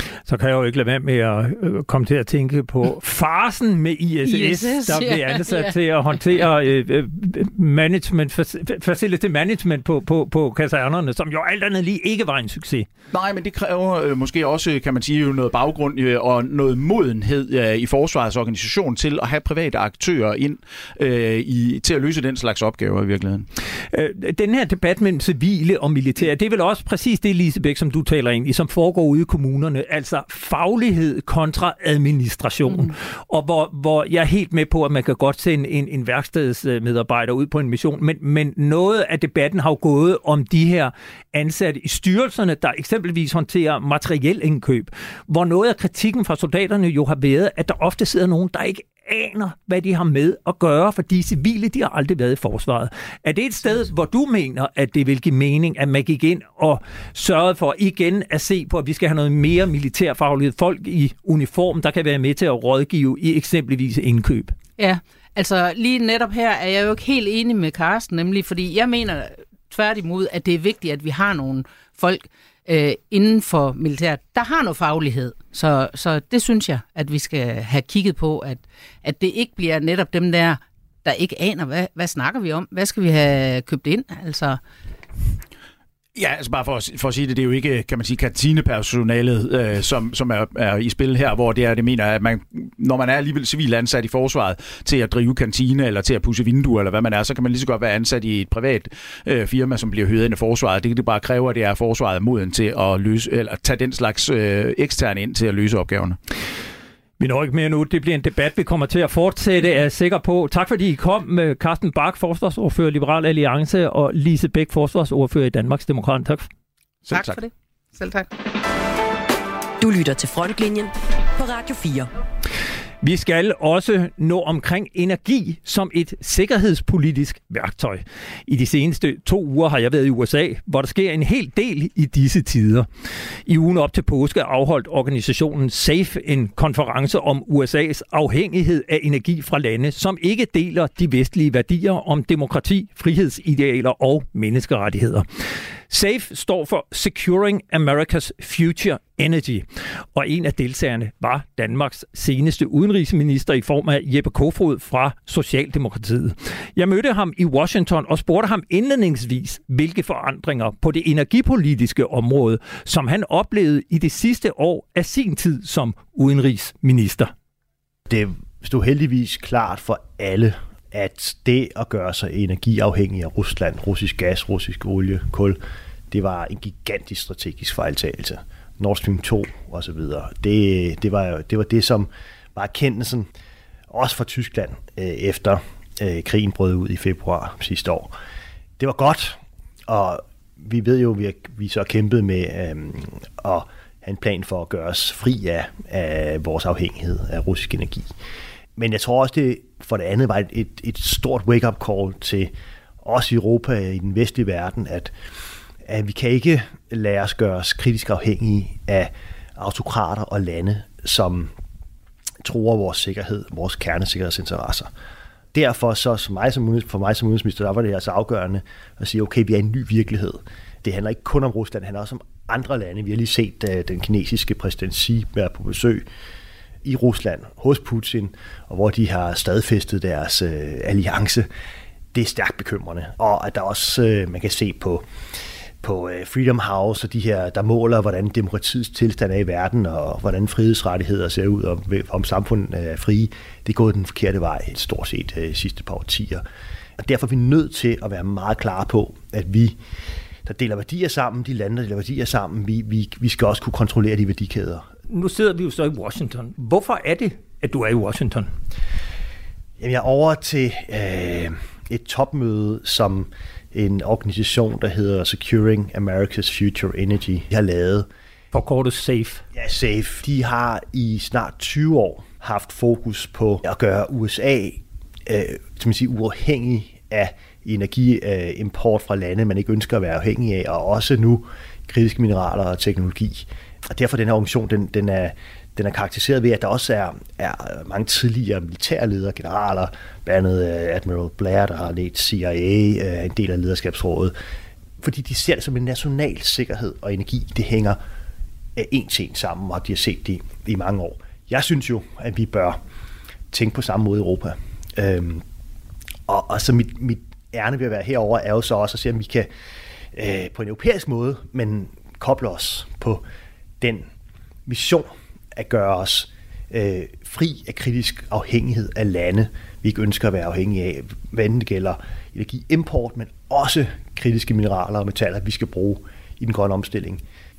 Så kan jeg jo ikke lade være med at øh, komme til at tænke på farsen med ISS, ISS der bliver ansat ja, ja. til at håndtere øh, øh management, facility management på, på, på kasernerne, som jo alt andet lige ikke var en succes. Nej, men det kræver øh, måske også, kan man sige, noget baggrund øh, og noget modenhed øh, i forsvarets organisation til at have private aktører ind øh, i, til at løse den slags opgaver i virkeligheden. Øh, den her debat mellem civile og militære, det er vel også præcis det, Lisebæk, som du taler ind i, som foregår ude i kommunerne. Altså faglighed kontra administration. Mm. Og hvor, hvor jeg er helt med på, at man kan godt sende en, en værkstedsmedarbejder ud på en mission, men, men noget af debatten har jo gået om de her ansatte i styrelserne, der eksempelvis håndterer materiel indkøb, hvor noget af kritikken fra soldaterne jo har været, at der ofte sidder nogen, der ikke aner, hvad de har med at gøre, for de civile, de har aldrig været i forsvaret. Er det et sted, hvor du mener, at det vil give mening, at man gik ind og sørgede for igen at se på, at vi skal have noget mere militærfaglighed, folk i uniform, der kan være med til at rådgive i eksempelvis indkøb? Ja, altså lige netop her er jeg jo ikke helt enig med Carsten, nemlig fordi jeg mener tværtimod, at det er vigtigt, at vi har nogle folk, øh, inden for militæret, der har noget faglighed. Så, så det synes jeg, at vi skal have kigget på, at, at det ikke bliver netop dem der, der ikke aner, hvad, hvad snakker vi om? Hvad skal vi have købt ind? Altså, Ja, altså bare for at, for at sige det, det er jo ikke, kan man sige, kantinepersonalet, øh, som, som er, er i spil her, hvor det er, det mener, at man, når man er alligevel civil ansat i forsvaret til at drive kantine eller til at pusse vinduer eller hvad man er, så kan man lige så godt være ansat i et privat øh, firma, som bliver hyret ind af forsvaret. Det det bare kræver, det er forsvaret moden til at løse, eller tage den slags øh, eksterne ind til at løse opgaverne. Vi når ikke mere nu. Det bliver en debat, vi kommer til at fortsætte, er jeg sikker på. Tak fordi I kom med Carsten Bak, forsvarsordfører Liberal Alliance, og Lise Bæk, forsvarsordfører i Danmarks Demokrat. Tak. Selv tak. tak for det. Selv tak. Du lytter til Frontlinjen på Radio 4. Vi skal også nå omkring energi som et sikkerhedspolitisk værktøj. I de seneste to uger har jeg været i USA, hvor der sker en hel del i disse tider. I ugen op til påske afholdt organisationen SAFE en konference om USA's afhængighed af energi fra lande, som ikke deler de vestlige værdier om demokrati, frihedsidealer og menneskerettigheder. SAFE står for Securing America's Future Energy, og en af deltagerne var Danmarks seneste udenrigsminister i form af Jeppe Kofod fra Socialdemokratiet. Jeg mødte ham i Washington og spurgte ham indledningsvis, hvilke forandringer på det energipolitiske område, som han oplevede i det sidste år af sin tid som udenrigsminister. Det stod heldigvis klart for alle, at det at gøre sig energiafhængig af Rusland, russisk gas, russisk olie, kul, det var en gigantisk strategisk fejltagelse. Nord Stream 2 og så videre. Det, det, var, det var det, som var erkendelsen, også fra Tyskland, øh, efter øh, krigen brød ud i februar sidste år. Det var godt, og vi ved jo, at vi, vi så kæmpet med øh, at have en plan for at gøre os fri af, af vores afhængighed af russisk energi. Men jeg tror også, det for det andet var et, et, et stort wake-up call til os i Europa, i den vestlige verden, at, at vi kan ikke lade os gøre os kritisk afhængige af autokrater og lande, som tror vores sikkerhed, vores kernesikkerhedsinteresser. Derfor så for mig som, for mig som udenrigsminister, der var det altså afgørende at sige, okay, vi er i en ny virkelighed. Det handler ikke kun om Rusland, det handler også om andre lande. Vi har lige set uh, den kinesiske præsident Xi være på besøg i Rusland hos Putin, og hvor de har stadfæstet deres uh, alliance. Det er stærkt bekymrende. Og at der også, uh, man kan se på på Freedom House og de her, der måler, hvordan demokratiets tilstand er i verden, og hvordan frihedsrettigheder ser ud, og om samfundet er frie, det er gået den forkerte vej stort set de sidste par årtier. Og derfor er vi nødt til at være meget klare på, at vi, der deler værdier sammen, de lande, der deler værdier sammen, vi, vi, vi skal også kunne kontrollere de værdikæder. Nu sidder vi jo så i Washington. Hvorfor er det, at du er i Washington? Jamen, jeg er over til øh, et topmøde, som en organisation, der hedder Securing America's Future Energy, de har lavet. Forkortet SAFE. Ja, SAFE. De har i snart 20 år haft fokus på at gøre USA øh, som man siger, uafhængig af energiimport fra lande, man ikke ønsker at være afhængig af, og også nu kritiske mineraler og teknologi. Og derfor den her organisation, den, den er den er karakteriseret ved, at der også er, er mange tidligere militærledere, generaler, blandt andet øh, Admiral Blair, der har ledt CIA, øh, en del af lederskabsrådet, fordi de ser det som en national sikkerhed og energi. Det hænger øh, en til en sammen, og de har set det i mange år. Jeg synes jo, at vi bør tænke på samme måde i Europa. Øhm, og, og så mit, mit ærne ved at være herover er jo så også at se, om vi kan øh, på en europæisk måde, men koble os på den mission, at gøre os øh, fri af kritisk afhængighed af lande, vi ikke ønsker at være afhængige af, hvad det gælder energiimport, men også kritiske mineraler og metaller, vi skal bruge i den grønne omstilling.